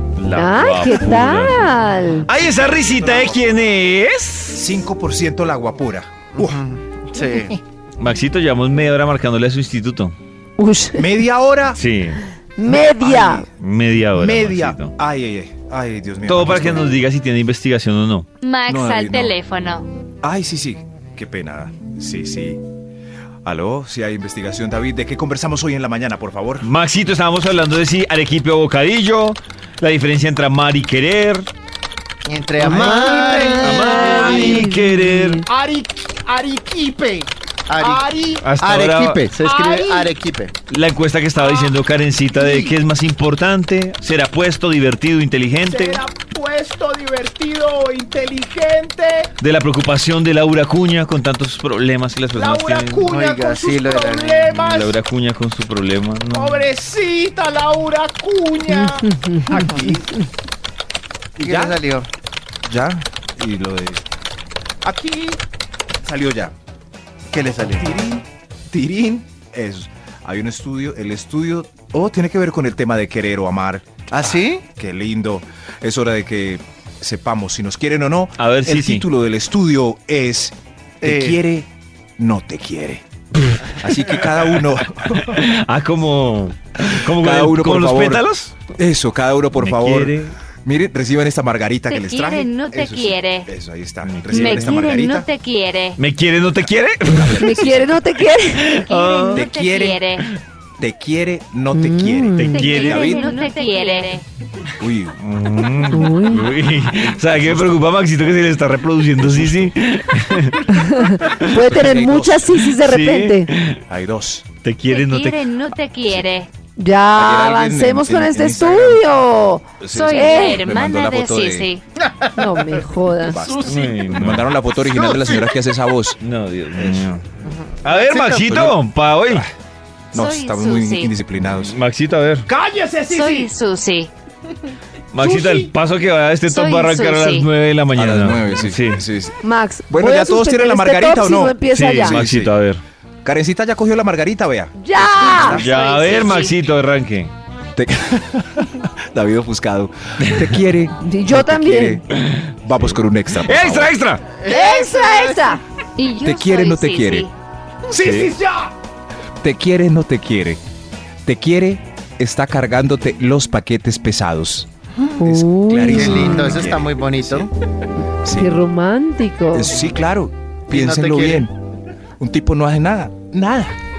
La ¡Ay, Ah, qué guapura. tal! ¡Ay, esa risita de quién es! 5% la agua pura. Uf, Ujú, Sí. Maxito, llevamos media hora marcándole a su instituto. Ush, media hora. Sí, media. media hora. media. Maxito. Ay, ay, ay, ay, Dios mío. Todo Max, para que no. nos diga si tiene investigación o no. Max No, al David, no. teléfono. Ay, sí, sí. Qué pena. Sí, sí. Aló, si hay investigación, David, ¿de qué conversamos hoy en la mañana, por favor? Maxito, estábamos hablando de si Arequipe o Bocadillo, la diferencia entre amar y querer. Entre amar, Amar y querer. Ari, Ariquipe. Ari, Hasta ahora- Arequipe. Se escribe Ay. Arequipe. La encuesta que estaba diciendo Karencita de qué es más importante, ser apuesto, divertido, inteligente, será puesto divertido, inteligente. de la preocupación de Laura Cuña con tantos problemas que las personas Laura tienen. Cuña Oiga, con sus sí, lo de la- problemas. Laura Cuña con su problema. no. Pobrecita Laura Cuña. Aquí. ¿Y qué ¿Ya? le salió? Ya. Y lo de. Aquí, Salió ya. ¿Qué le salió? Tirín. Tirín. Eso. Hay un estudio. El estudio. Oh, tiene que ver con el tema de querer o amar. ¿Ah, sí? Qué lindo. Es hora de que sepamos si nos quieren o no. A ver, El Sisi. título del estudio es ¿Te Eh. quiere? No te quiere. Así que cada uno, Ah, como, como, cada uno como por los favor. pétalos. Eso, cada uno por Me favor. quiere. Miren, reciban esta margarita Te que les quiere, traje. no te Eso sí. quiere. Eso, ahí está. Me Reciban Me Pues esta quiere, margarita. no te quiere. ¿Me quiere, no te quiere? ¿Me quiere o no te quiere? Te quiere, no Te te quiere. quiere. Te quiere, no te Mm. quiere. ¿Te Te quiere? quiere, David? no te quiere. Uy, Mm. Uy. Uy. ¿Sabes qué me preocupa, Maxito, que se le está reproduciendo sí, sí. Puede tener Perfecto. muchas sisis de Sí. repente. hay dos. Te quiere, Te no te quiere, no te quiere. Ya, Ayer alguien avancemos en- con en- este en Instagram. estudio. Soy la Eh. Me mandó hermana la de foto de- Sisi. No me jodas. Basta. Ay, Me no. mandaron la foto original de la señora que hace esa voz. No, Dios mío. A ver, Sí, no, Maxito, para hoy. No, Soy estamos muy Susi. indisciplinados. Maxito, a ver. cállese, Soy Sisi. Susi. Maxito, el paso que va a este top Soy va a arrancar a las Susi. 9 de la mañana. A las nueve, sí. sí, sí. Max. Bueno, voy a ¿ya todos tienen la suspender margarita top o no? Si no Sí, empieza ya. sí. Maxito, a ver. Karencita ya cogió la margarita, vea. ¡Ya! Ya, a Soy ver, Susi. Maxito, arranque. Te- David ofuscado. Te quiere. Y yo no te también. quiere. Vamos con un extra. por favor. ¡Extra, extra! ¡Extra, extra! Y yo Te quiere, soy no te Sisi. quiere. Sisi, ya. Te quiere, no te quiere. Te quiere, está cargándote los paquetes pesados. Es Uy, Qué clarísimo. lindo, ¿eh? no eso te está quiere. muy bonito. Sí, qué romántico. Eh, sí, claro. no Piénsenlo te quiere. bien. Un tipo no hace nada. Nada.